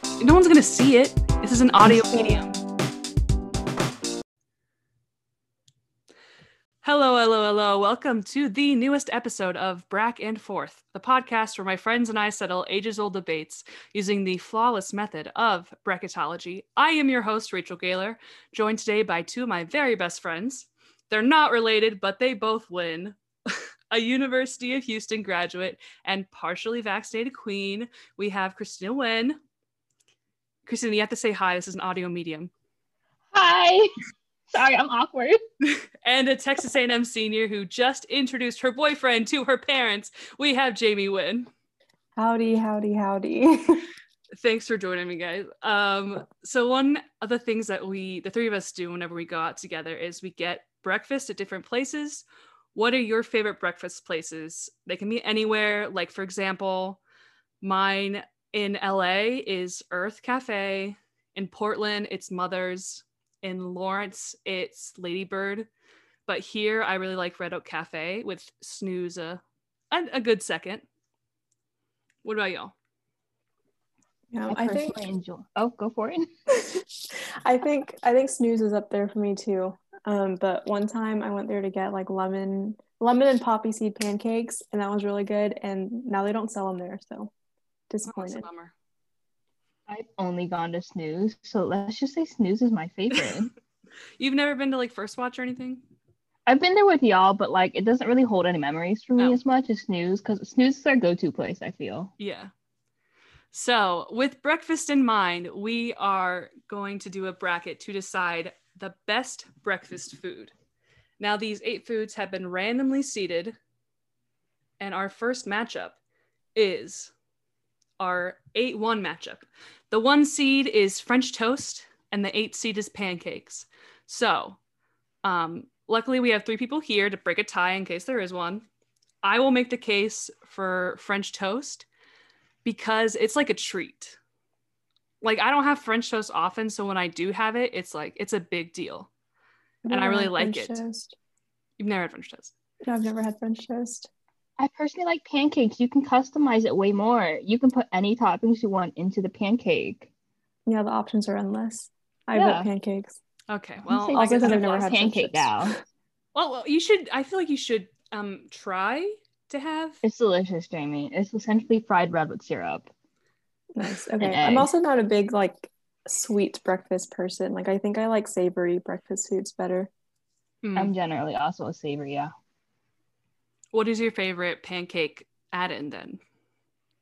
No one's gonna see it. This is an audio medium. Hello, hello, hello. Welcome to the newest episode of Brack and Forth, the podcast where my friends and I settle ages old debates using the flawless method of bracketology. I am your host, Rachel Gaylor, joined today by two of my very best friends. They're not related, but they both win. A University of Houston graduate and partially vaccinated queen. We have Christina Wynn. Christina, you have to say hi. This is an audio medium. Hi. Sorry, I'm awkward. and a Texas A&M senior who just introduced her boyfriend to her parents. We have Jamie Wynn. Howdy, howdy, howdy. Thanks for joining me, guys. Um, so one of the things that we, the three of us, do whenever we go out together is we get breakfast at different places. What are your favorite breakfast places? They can be anywhere. Like for example, mine in LA is Earth Cafe. In Portland, it's Mother's. In Lawrence, it's Ladybird. But here, I really like Red Oak Cafe with Snooze a, a, a good second. What about y'all? Yeah, I think enjoy. Oh, go for it. I think I think snooze is up there for me too. Um, but one time I went there to get like lemon lemon and poppy seed pancakes, and that was really good. And now they don't sell them there, so Oh, that's a disappointed. bummer. I've only gone to snooze, so let's just say snooze is my favorite. You've never been to like First Watch or anything? I've been there with y'all, but like it doesn't really hold any memories for me No. as much as snooze because snooze is our go-to place. I feel. Yeah. So, with breakfast in mind, we are going to do a bracket to decide the best breakfast food. Now, these eight foods have been randomly seeded, and our first matchup is our 8 1 matchup. The one seed is French toast, and the eight seed is pancakes. So, um, luckily, we have three people here to break a tie in case there is one. I will make the case for French toast because it's like a treat. Like I don't have French toast often, so when I do have it, it's like it's a big deal. I've and I never really had like French it. Toast. You've never had French toast. No, I've never had French toast. I personally like pancakes. You can customize it way more. You can put any toppings you want into the pancake. Yeah, the options are endless. I Yeah. vote pancakes. Okay, I'm well, saying like I also said, I've well, never had French pancake toast. now. well, you should. I feel like you should um try to have. It's delicious, Jamie. It's essentially fried bread with syrup. Nice. Okay. egg. I'm also not a big like sweet breakfast person. Like I think I like savory breakfast foods better. Hmm. I'm generally also a savory. Yeah. What is your favorite pancake add-in then?